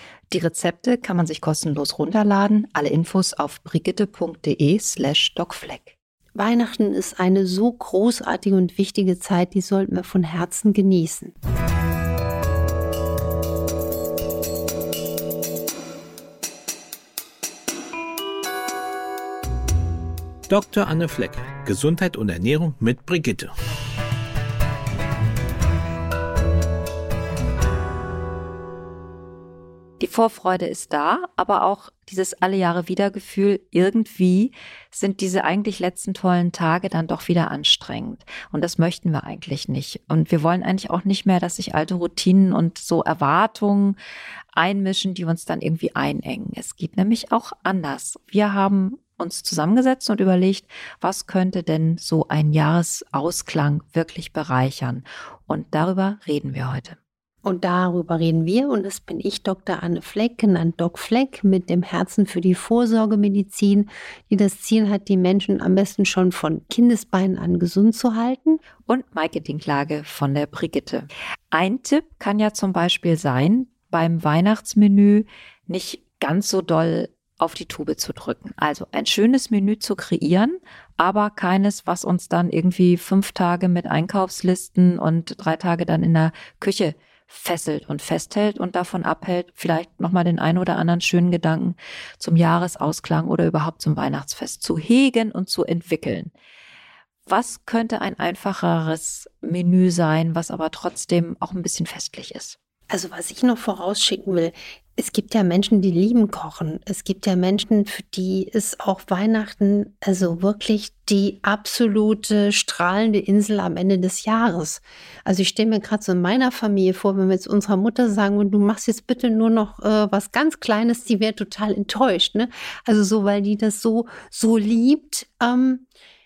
Die Rezepte kann man sich kostenlos runterladen. Alle Infos auf brigitte.de slash docfleck. Weihnachten ist eine so großartige und wichtige Zeit, die sollten wir von Herzen genießen. Dr. Anne Fleck, Gesundheit und Ernährung mit Brigitte. Die Vorfreude ist da, aber auch dieses alle Jahre Wiedergefühl, irgendwie sind diese eigentlich letzten tollen Tage dann doch wieder anstrengend. Und das möchten wir eigentlich nicht. Und wir wollen eigentlich auch nicht mehr, dass sich alte Routinen und so Erwartungen einmischen, die uns dann irgendwie einengen. Es geht nämlich auch anders. Wir haben uns zusammengesetzt und überlegt, was könnte denn so ein Jahresausklang wirklich bereichern. Und darüber reden wir heute. Und darüber reden wir und das bin ich, Dr. Anne Fleck, genannt Doc Fleck, mit dem Herzen für die Vorsorgemedizin, die das Ziel hat, die Menschen am besten schon von Kindesbeinen an gesund zu halten. Und Maike Dinklage von der Brigitte. Ein Tipp kann ja zum Beispiel sein, beim Weihnachtsmenü nicht ganz so doll auf die Tube zu drücken. Also ein schönes Menü zu kreieren, aber keines, was uns dann irgendwie fünf Tage mit Einkaufslisten und drei Tage dann in der Küche fesselt und festhält und davon abhält, vielleicht nochmal den einen oder anderen schönen Gedanken zum Jahresausklang oder überhaupt zum Weihnachtsfest zu hegen und zu entwickeln. Was könnte ein einfacheres Menü sein, was aber trotzdem auch ein bisschen festlich ist? Also was ich noch vorausschicken will, es gibt ja Menschen, die lieben Kochen. Es gibt ja Menschen, für die ist auch Weihnachten also wirklich die absolute strahlende Insel am Ende des Jahres. Also ich stelle mir gerade so in meiner Familie vor, wenn wir jetzt unserer Mutter sagen, du machst jetzt bitte nur noch äh, was ganz Kleines, die wäre total enttäuscht. Ne? Also so, weil die das so, so liebt. Ähm,